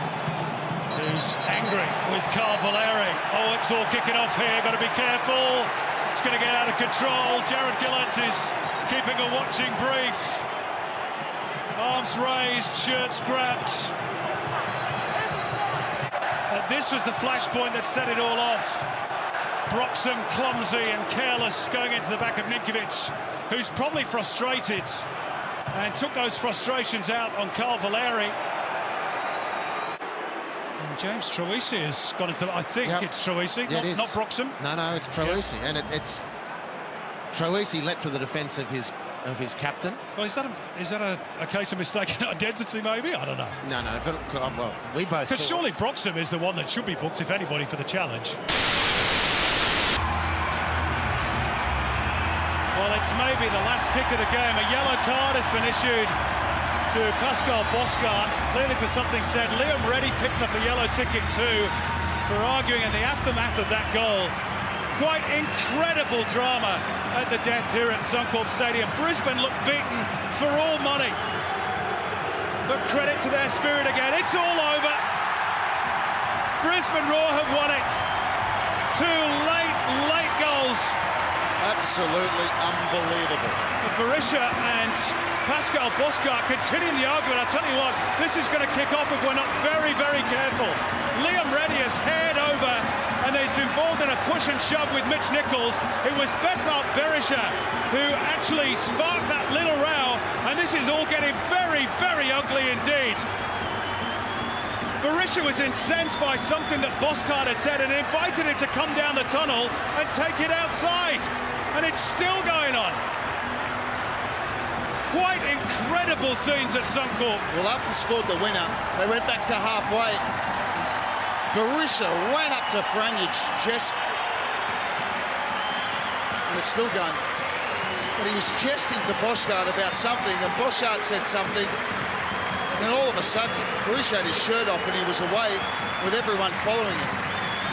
who's angry with Carl Valeri. Oh, it's all kicking off here. Got to be careful. It's going to get out of control. Jarred Gillett is keeping a watching brief. Arms raised, shirts grabbed. This was the flashpoint that set it all off. Broxham clumsy and careless going into the back of Ninkovic, who's probably frustrated and took those frustrations out on Carl Valeri. And James Troisi has gone into the, I think Yep. it's Troisi, Yeah, not, it is. not Broxham. No, no, it's Troisi, and it, it's Troisi leapt to the defence of his of his captain. Well, is that a, is that a, a case of mistaken identity, maybe? I don't know. No, no, but, uh, well, we both. Because thought- surely Broxham is the one that should be booked, if anybody, for the challenge. Well, it's maybe the last kick of the game. A yellow card has been issued to Pascal Bosschaart, clearly for something said. Liam Reddy picked up a yellow ticket too for arguing in the aftermath of that goal. Quite incredible drama at the death here at Suncorp Stadium. Brisbane looked beaten for all money. But credit to their spirit again. It's all over. Brisbane Roar have won it. Two late, late goals. Absolutely unbelievable. Berisha and Pascal Bosschaart continuing the argument. I tell you what, this is going to kick off if we're not very, very careful. Liam Reddy has head over and he's involved in a push and shove with Mitch Nichols. It was Besart Berisha who actually sparked that little row, and this is all getting very, very ugly indeed. Berisha was incensed by something that Bosschaart had said and invited him to come down the tunnel and take it outside. And it's still going on. Quite incredible scenes at Suncorp. Well, after scored the winner, they went back to halfway. Berisha ran up to Franjic, just... And it's still going. But he was jesting to Bosschaart about something, and Bosschaart said something. And Then all of a sudden, Berisha had his shirt off and he was away with everyone following him.